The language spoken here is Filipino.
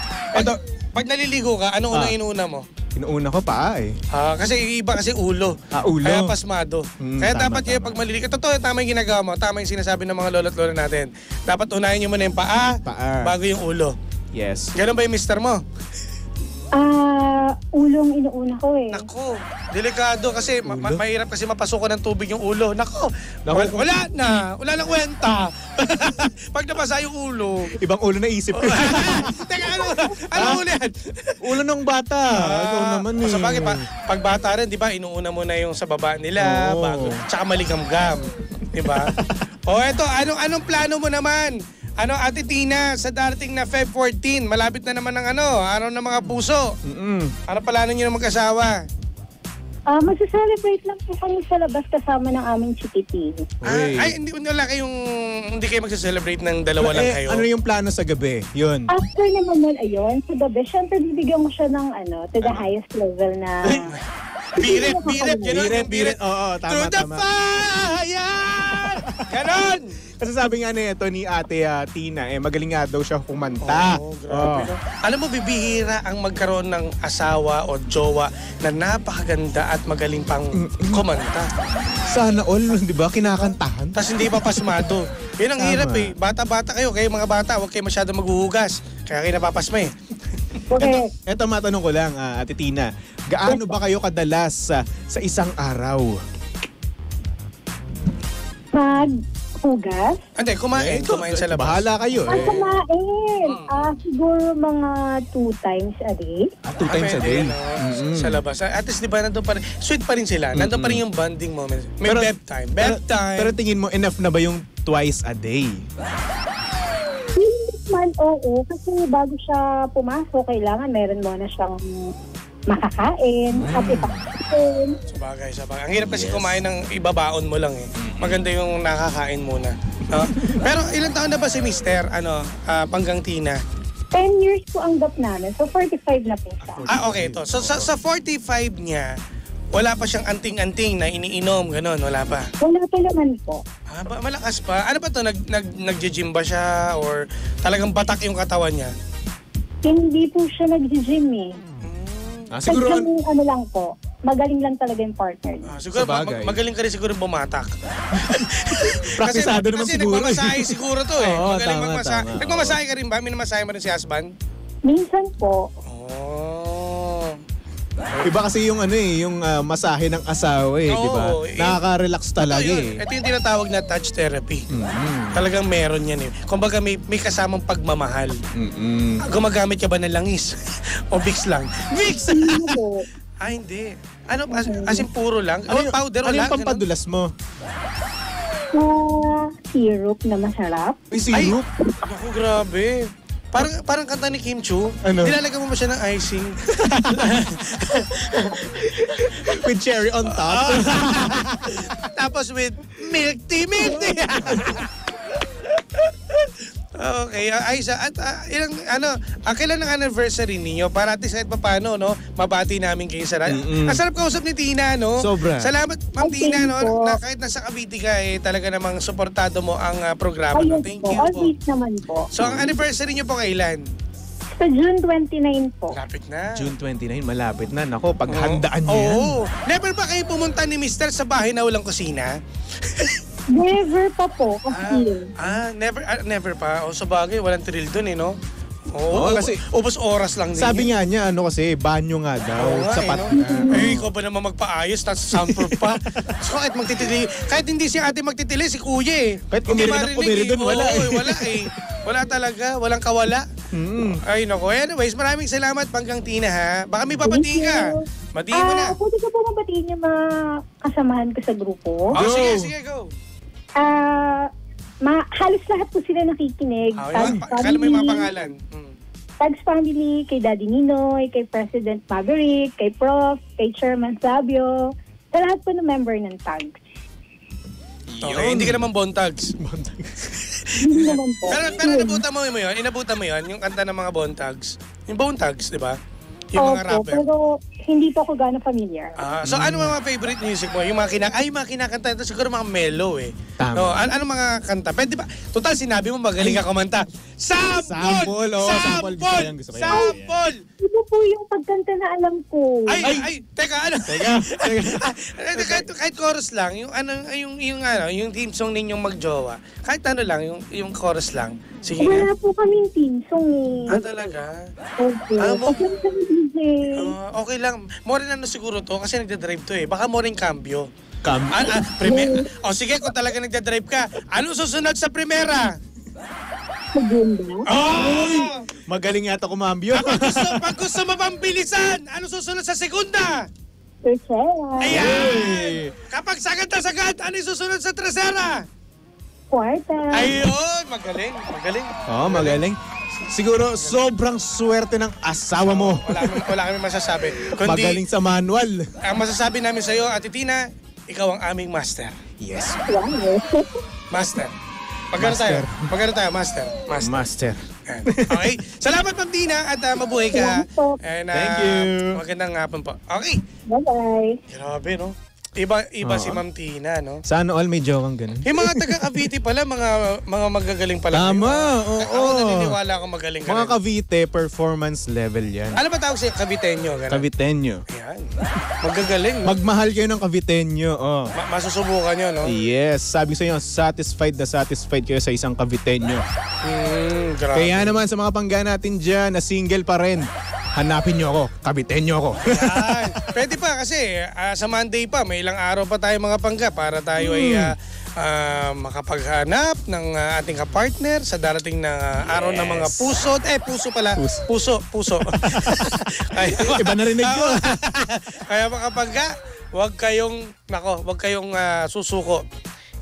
pag, pag naliligo ka, ano unang Ah. inuuna mo? Inuuna ko pa eh. Ah, kasi iba kasi ulo. Ah, ulo. Kaya pasmado. Hmm, Kaya tama, dapat yun tama. pag maliligo. Totoo, tama yung ginagawa mo. Tama yung sinasabi ng mga lolo't lola natin. Dapat unahin nyo muna yung paa, Paa. bago yung ulo. Yes. Ganun ba yung mister mo? Ah, ulong inuuna ko eh. Nako, delikado kasi ma- ma- mahirap kasi mapasukan ng tubig yung ulo. Nako, Nako, wala, na. Wala nang kwenta. Pag napasa yung ulo. Ibang ulo na isip ko. Teka, ano? Ano Ah? ulo yan? ulo ng bata. Ikaw naman eh. Sa bagay, pa, pag bata rin, di ba, inuuna mo na yung sa baba nila, Oo. bago, tsaka maligamgam. Di ba? o eto, anong, anong plano mo naman? Ano, Ate Tina, sa darating na Feb 14, malapit na naman ng ano, araw ng mga puso. Mm-mm. Ano plano nyo ng mag-asawa? Ah, magsa-celebrate lang po kami sa labas kasama ng aming chikiti. Ah, Uy. ay, hindi, wala kayong, hindi kayo magsa-celebrate ng dalawa lang Eh, kayo. Ano yung plano sa gabi? Yun. After naman nun, ayun, sa gabi, syempre bibigyan ko siya ng ano, to the highest level na... Birit, birit, gano'n, Birit, yung birit. birit. Oo, tama, Through the tama. fire! Ganon! Kasi sabi nga nito ni ate ah, Tina, eh magaling nga daw siya kumanta. Oo, grabe. Oo. no? Alam mo, bibihira ang magkaroon ng asawa o jowa na napakaganda at magaling pang kumanta. Sana all, di ba, kinakantahan. Tapos hindi pa pasmado. Yun ang Tama. hirap eh. Bata-bata kayo, kayo mga bata, huwag kayo masyado maghuhugas. Kaya kayo napapasma eh. Okay. Eto matanong ko lang, ah, ate Tina, gaano ba kayo kadalas sa, sa isang araw? Maghugas. Hindi, kumain. Ito, kumain sa labas. Bahala kayo At eh. kumain. Ah, siguro mga two times a day. Ah, two times a Pwede, day. no? Mm-mm. Sa labas. At least, di ba, nandun pa rin. Sweet pa rin sila. Nandun pa rin yung bonding moment. May Pero- bed time. Pero, Bed time. pero tingin mo, enough na ba yung twice a day? Hindi man, oo. Kasi bago siya pumasok, kailangan meron muna siyang makakain at ipakain. Sabagay, sabagay. Ang hirap kasi kumain ng ibabaon mo lang eh. Maganda yung nakakain muna. No? Pero ilang taon na ba si Mister, ano, ah, Panggang Tina? 10 years po ang gap namin. So, 45 na po siya. Ah, okay ito. So sa, sa 45 niya, wala pa siyang anting-anting na iniinom, ganun, wala pa. Wala pa naman po. Ah, ba, malakas pa. Ano ba to? Nag, nag, nag-gym ba siya? Or talagang batak yung katawan niya? Hindi po siya nag-gym eh. Ah, siguro, Sadyang ano lang po. magaling lang talaga yung partner niya. Ah, siguro, Sa bagay. mag- magaling ka rin siguro bumatak. Praktisado naman kasi siguro. nagmamasahe siguro to eh. Oo, magaling tama, magmasahe. tama. Nagmamasahe ka rin ba? Minamasahe mo rin si husband? Minsan po. Iba kasi yung ano eh, yung ah, masahe ng asawa eh, di ba? eh. Nakaka-relax talaga Ito yun. eh. Ito yung tinatawag na touch therapy. Mm-hmm. Talagang meron yan eh. Kumbaga may, may kasamang pagmamahal. Mm-mm. Gumagamit ka ba ng langis? o Vicks lang? Vicks! po, ah, hindi. Ano, as, as in puro lang? Ano Ano yung, powder ano wala? yung pampadulas mo? na syrup na masarap. Ay, Ay, sirup? Naku, grabe. Parang parang kanta ni Kim Chu. Ano? Nilalagyan mo ba siya ng icing? With cherry on top? Tapos with milk tea, milk tea. Okay, uh, Aisa, at ah, ilang, ano, ah, kailan ang anniversary ninyo? Para at least kahit paano, no, mabati namin kayo sa radyo. Mm-mm. Ang sarap kausap ni Tina, no? Sobra. Salamat, Ma'am Ay, Tina, no, po. na kahit nasa Cavite ka, eh, talaga namang suportado mo ang ah, programa. Ayun no? Thank po, you po. always naman po. So, ang anniversary niyo po kailan? Sa June 29 po. Lapit na. June 29, malapit na. Nako, paghandaan niyo yan. Oo. Never ba kayo pumunta ni Mister sa bahay na walang kusina? Never pa po, kasi Ah, never ah, never pa. O sa bagay, walang thrill dun eh, no? Oo, Oo, kasi- ubos oras lang din. Sabi yun. nga niya, ano kasi, banyo nga daw. Oo nga, sapat eh, na. no? Eh, ikaw ba naman magpaayos, tapos soundproof pa? so, kahit magtitili, kahit hindi si ate magtitili, si kuya eh. Kahit Hindi umiri na marinig umiri eh. dun, wala Oo, eh. wala eh. Wala talaga, walang kawala. Mm. Ay, nako. Anyways, maraming salamat, Panggang Tina, ha? Baka may papatiin ka. Matiin mo na. Ah, pwede ko po mabatiin yung mga kasamahan ko sa grupo. Oh, Go. sige, sige, go. Ah, ma halos lahat po sila nakikinig. Ah, Tags yung, pa- kala mo yung mga family, pangalan. Hmm. Tags family, kay Daddy Ninoy, kay President Maverick, kay Prof, kay Chairman Sabio, sa lahat po ng member ng Tags. Okay, hindi ka naman bontags. Hindi naman po. Pero, pero inabutan mo mo yun, inabutan mo yun, yung kanta ng mga bontags. Yung bontags, di ba? Yung mga Opo, rapper. pero hindi po ako gano'ng familiar. Ah, so ano mga favorite music mo? Yung mga kina ay yung mga kinakanta ito siguro mga mellow eh. Tama. No, an ano mga kanta? Pwede ba? Total sinabi mo magaling ka kumanta. Sample! Sample, oo, sample. Yan, gusto. Sample! Ito po yung pagkanta na alam ko. Ay, ay, ay, teka, ano? Teka, teka. Eh, kahit, kahit chorus lang, yung ano, yung yung ano, yung team song ninyong magjowa. Kahit ano lang, yung yung chorus lang. Sige Wala na. po kaming team song eh. Ah, talaga? Okay. Ah, mo- na DJ. Ah, okay lang. More rin ano siguro to kasi nagda-drive to eh. Baka more cambio. Cam- Ah, ah, primer- o sige, kung talaga nagda-drive ka, ano susunod sa primera? Maganda. Oh! Magaling yata kumambyo. Pag gusto, pag gusto mo pang bilisan, ano susunod sa segunda? Tercera. Ayan! Kapag sagad na sagad, ano susunod sa tercera? Kwarta. Ayun! Magaling, magaling. oh, magaling. Siguro, sobrang swerte ng asawa mo. Wala, kami- wala kami masasabi. Kundi, Magaling sa manual. ang masasabi namin sa iyo, Ate Tina, ikaw ang aming master. Yes. Master. Pagkano tayo? Master. Pagkano tayo? Master. Master. Master. Okay. Salamat, Ma'am Tina, at ah, mabuhay ka. And, ah, Thank you. Magandang hapon po. Okay. Bye-bye. Grabe, no? Iba, iba Oo. si Ma'am Tina, no? Sana all may jokang ganun. Yung mga taga Cavite pala, mga mga magagaling pala. Tama, kayo. oo. Ako naniniwala ako magaling ka Mga rin. Cavite, performance level yan. Ano ba tawag sa Caviteño? Ganun? Caviteño. Yan. Magagaling. no? Magmahal kayo ng Caviteño. Oh. Ma- masusubukan nyo, no? Yes, sabi sa inyo, satisfied na satisfied kayo sa isang Caviteño. Mm, grabe. Kaya naman sa mga pangga natin dyan na single pa rin, hanapin nyo ako, Caviteño ako. Yan. Pwede pa kasi ah, sa Monday pa, may ilang araw pa tayo mga pangga para tayo ay Hmm. ah, ah, makapaghanap ng ah, ating kapartner sa darating na ah, araw ng mga puso. Eh, puso pala. Puso. Puso. Puso. Kaya, Iba narinig ko. Kaya mga pangga, huwag kayong, nako, huwag kayong ah, susuko.